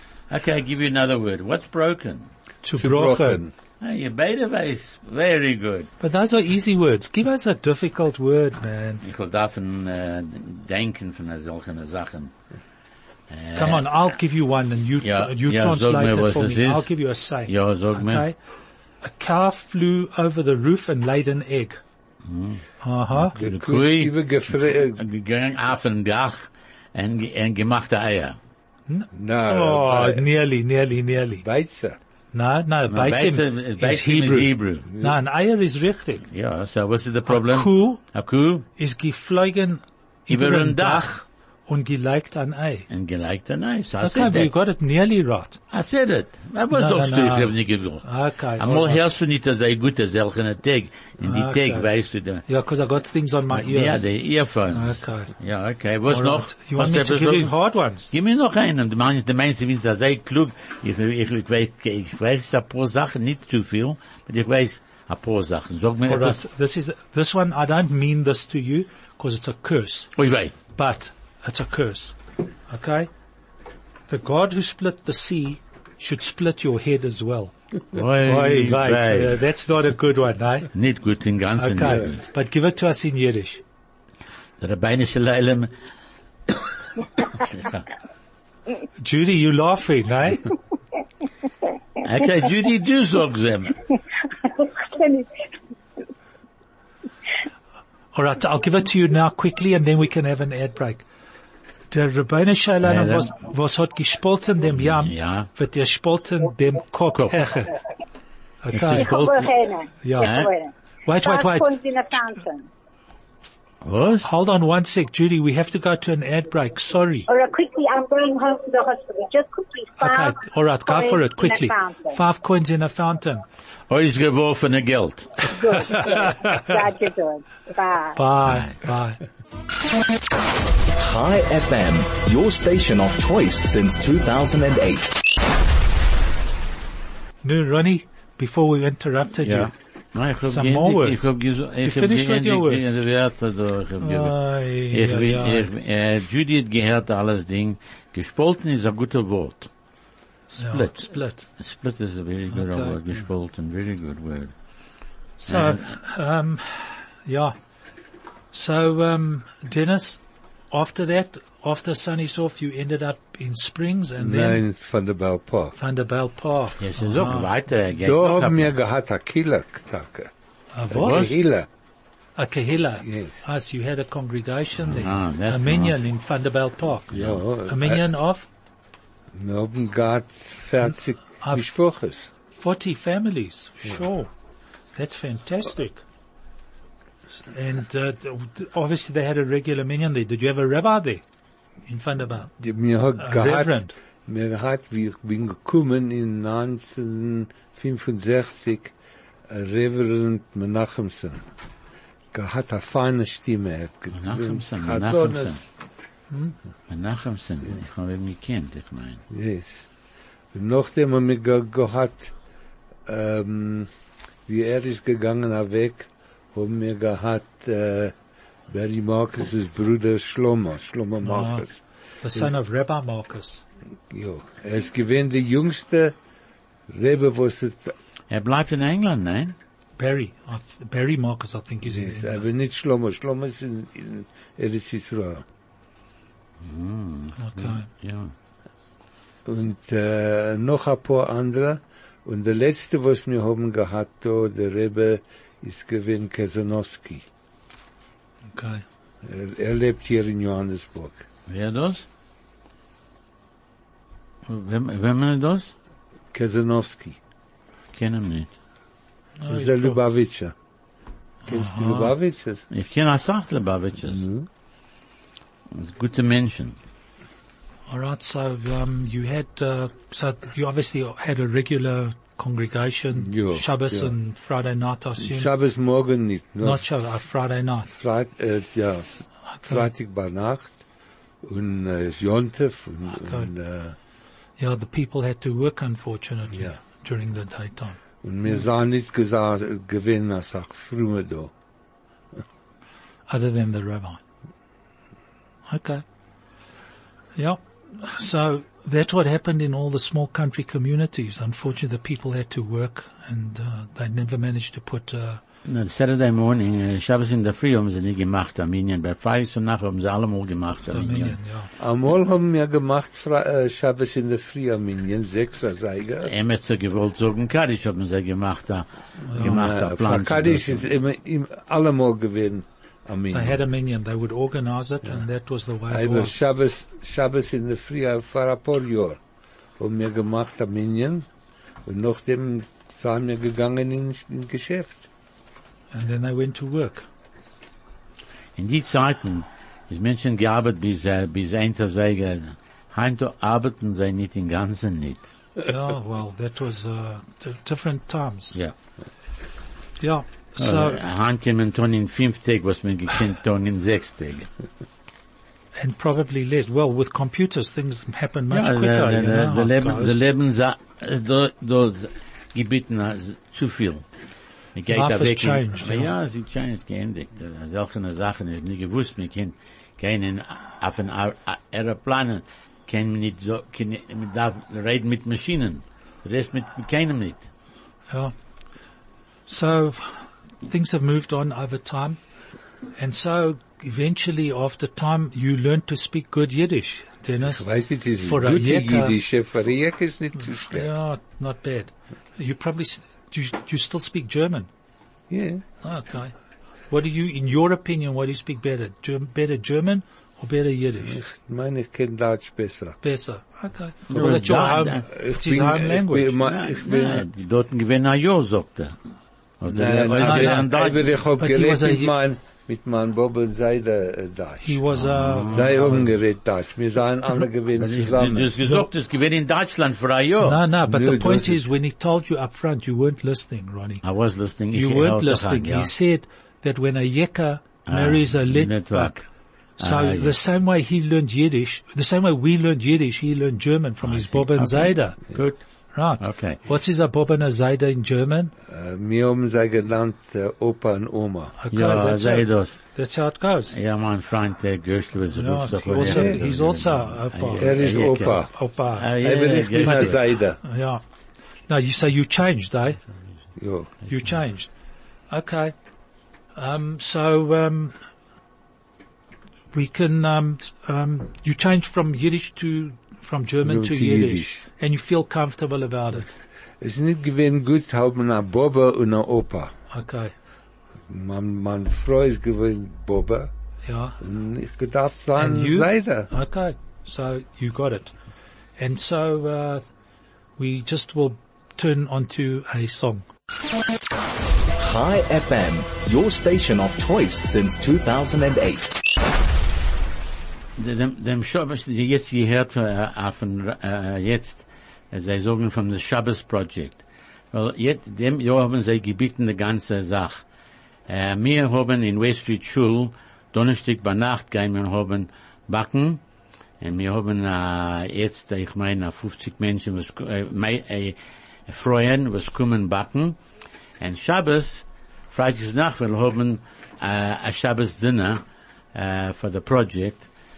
Okay, I'll give you another word. What's broken? to zerbrochen. brochen. Ah, you beide weiß. Very good. But those are easy words. Give us a difficult word, man. Ich will davon äh, denken von solchen Sachen. Äh, Come on, I'll give you one and you, Ja, you ja, translate it for me. I'll give you a say. Ja, sag mir. Okay. A cow flew over the roof and laid an egg. Hmm. Uh-huh. Die Kuh Kuh übergefre- gegangen auf den Dach und, ge- und gemachte Eier. No, Oh, Be- nearly, nearly, nearly. Beize. No, no, Maar Beitzim Beitzim- is Beitzim is Hebrew. Hebrew. No, an Eier is richtig. Ja, so was the das Problem? Kuh A Kuh ist geflogen über über ein ein Dach Dach und gelegt an Ei. Und gelegt an Eis. I Okay, said you got it nearly right. I said it. I was No, no, no. ich hab nicht gesagt. Okay. Einmal hörst du nicht, dass er gut ist, solchen Tag. In die Okay. Tag weißt du. Yeah, because I got things on my ears. die Earphones. Okay. Ja, okay. Was All noch? right. You want me to give you hard ones? Gib mir noch einen. Du meinst, du meinst, du bist sehr klug. Ich, ich, ich weiß, ich weiß ein paar Sachen, nicht zu viel, aber ich weiß ein paar Sachen. Sag mir etwas. right. This is, this one, I don't mean this to you because it's a curse, Oi, wei. but it's a curse. Okay? The God who split the sea should split your head as well. Oi, Oi, wei. wei. Uh, that's not a good one, eh? Nicht gut im Ganzen. Okay. nicht. But give it to us in Yiddish. Der Rabbinische Leilem. Judy, you laughing, eh? Okay, Judy, do sagst ihm. All right, I'll give it to you now quickly and then we can have an ad break. Der Rabbeinu Shalom Ja, was, was hat gespolten dem Jam, Ja. wird er spolten dem Kopf Kopf. hechet. Es Okay. ist bald- Ja. Hä? Wait, wait, wait. Points in a fountain. Was? Hold on one sec, Judy. We have to go to an ad break. Sorry. Or uh, quickly, I'm going home to the hospital. Just quickly. Okay. five All right. Go for coins it quickly. In a fountain. Five coins in a fountain. Ausgeworfene Geld. Good. yes. Glad you're good. Bye. Bye. Bye. Chai FM, your station of choice since 2008. No, Ronnie, before we interrupted Ja. you. Nein, ich hab Some geendigt- more words. Ich hab gesagt, ich You hab finished with your geendigt words? die Wörter da, ich hab gesagt. Ai, Ich, ai, ai. ich, äh, Judy hat gehört alles Ding. Gespolten ist ein guter Wort. Ja, Split. Split. Split is a very good Okay. word. Gespolten, very good word. So, um, yeah. So, um, Dennis, after that, after Sannieshof, you ended up in Springs and then Nein, Vanderbijlpark. Vanderbilt Park. Jetzt ist auch weiter. geht Da noch haben wir gehabt a Killer-Tage. A A what? Killer. A Kahila. Yes. Ah, so you had a congregation there. Ah, that's a minyan in Vanderbijlpark. Ja, A minyan of Wir haben gehabt 40 Ab- 40 families. Sure. That's fantastic. And uh, obviously they had a regular minion there. Did you have a rabbi there in Vanderbilt? Mir hat A gehabt, reverend. mir hat, wie ich bin gekommen in 1965, a Reverend Menachemsen. Gehat a feine Stimme, er hat gesagt, Menachemsen, Chazones. Menachemsen. Menachemsen. Ich habe ihn gekannt, ich meine. Yes. Und nachdem haben wir ge gehabt, ähm, wie er ist gegangen er weg, haben wir gehabt, äh, Barry Marcus' Bruder Shlomo, Shlomo Marcus. The son of Rabbi Marcus. Jo. Er ist gewesen der jüngste Rebbe, was es, Er bleibt in England, nein? Barry. Barry Marcus, I think, is in ist, England. aber nicht Shlomo. Shlomo ist in, in Eretz Yisrael. Okay. Ja. Und äh, noch ein paar andere. Und der letzte, was wir haben gehabt, da, der Rebbe, ist gewesen Kesonowski. Okay. Er, er lebt hier in Johannesburg. Wer das? Wem, wem ist das? Kesonowski. Kennen nicht. Oh, Das ist you der talk- Lubavitcher. Kennst du Lubavitcher? Ich kenne auch Sachtlebavitches. Mhm. Das ist gute Menschen. All right. So, um, you had, uh, so you obviously had a regular congregation, Ja, Shabbos ja. and Friday night, I assume. Shabbos morgen nicht, nur Not Shabbos, uh, Friday night. Freit, äh, ja, Freitag bei Nacht und äh, uh, Jontef und, Okay. und, äh, uh, Yeah, the people had to work, unfortunately, Yeah. during the daytime. und mir sah nicht gesagt, gewinnen als auch früher da. other than the rabbi. Okay. Yeah. So that's what happened in all the small country communities. Unfortunately, the people had to work and uh, they never managed to put. Uh, Na, Saturday morning, äh, Shabbos in der Früh haben sie nicht gemacht, Arminien. Bei Freitag und Nacht haben sie allemal gemacht, the Arminien. minyan, yeah. Einmal haben wir gemacht äh, Shabbos in der Früh am Minyan, sechser Seiger. Emetzer gewollt sagen, Kaddish haben sie gemacht, da, gemacht, da, Äh, Plan. Fakadisch ist immer, im, allemal gewesen am They had a minyan. They would organize it, and that was the way it Aber was. Shabbos, Shabbos in der Früh äh, vor ein paar Jahren haben wir gemacht am Minyan und nachdem sind wir gegangen in, in Geschäft. And then they went to work. In die Zeiten, Es Menschen gearbeitet bis, äh, bis eins zu sagen, heint arbeiten sie nicht im Ganzen nicht. Yeah, well, that was, uh, different times. Ja. Yeah. So, So, heint kommen tun in fünf Tag, was man gekannt tun in sechs Tag. and probably less. Well, with computers, things happen much Ja, quicker, the, you know. the, how the it Leben, goes. the Leben, sa- do, do, gebeten, zu viel. Ich gehe Life has changed, Ja, ja. ja, es ist changed, geendigt. Solche Sachen ist nicht gewusst. Wir können keinen auf ein Aer- Aeroplanen, können nicht so, können, man darf reden mit Maschinen. Rest mit, mit keinem nicht. Yeah. So things have moved on over time. And so eventually after time you learn to speak good Yiddish, Dennis. Ich weiß nicht, ist For a gute Jecker- Jiddische, für ein Jecker ist nicht zu schlecht. Yeah, not bad. You probably, do you, do you still speak German? Ja. Okay. What do you, in your opinion, what do you speak better? Germ, better German or better Yiddish? Ich meine, ich kenne Deutsch besser. Better. Okay. No, well, that's your home, it's his home ich language. bin, ma- ich bin, Ja, die Dorten gewinnen ein Jahr, sagt er. Oder nein, er ist nein, gelernt nein, aber Deutsch. ich hab But he geredet was a- mit mein, mit meinem Bob und Seide äh, Deutsch. He was, uh, Sei umgeredet Deutsch. Wir seien alle gewesen Du du zusammen. hast gesagt, es gewinnen in Deutschland für ein Jahr. no, no, but No, the it point wasn't. is when he told you up front, you weren't listening, Ronnie. I was listening. You Ich weren't hörte listening. an, ja. He said that when a Yekka marries a network. Litvak, so Ah, the yeah. same way he learned Yiddish, the same way we learned Yiddish, he learned German from his see. Bob and Okay. Zayda. Gut. Right. Okay. What's his a Bob and a Zayda in German? Wir haben sie genannt Opa und Oma. Okay, Ja, that's, sei how, das. that's how it goes. Ja, mein Freund, der Gerstl, was Ja, ruft doch he also, heute. he's also Opa. Er ist Ja, Opa. Opa. Ah, ja, Aber ich bin ja, ein Seide. Yeah. No, you say you changed, eh? Ja. You changed. Okay. Um, so, um, we can, um, um, you changed from Yiddish to, from German to, to Yiddish, Yiddish. And you feel comfortable about it. Es ist nicht gewesen gut, haben eine Boba und eine Opa. Okay. Mein, mein Frau ist gewesen Boba. Yeah. Und ich gedacht sein And you? Seide. Okay. So you got it. And so, uh, we just will turn onto a song. Chai FM, your station of choice since 2008. Dem, dem Shabbos, die jetzt gehört, äh, auf ein, äh, jetzt, äh, sie sagen von the Shabbos Project. Weil jetzt, dem Jahr haben sie gebeten die ganze Sache. Äh, wir haben in West Street Schul, Donnerstag bei Nacht gehen wir haben backen. Und wir haben, äh, jetzt, ich meine, 50 Menschen, was, äh, äh, freuen, was kommen backen. Und Shabbos, Freitagsnacht, wir haben, äh, a Shabbos Dinner, äh, for the project.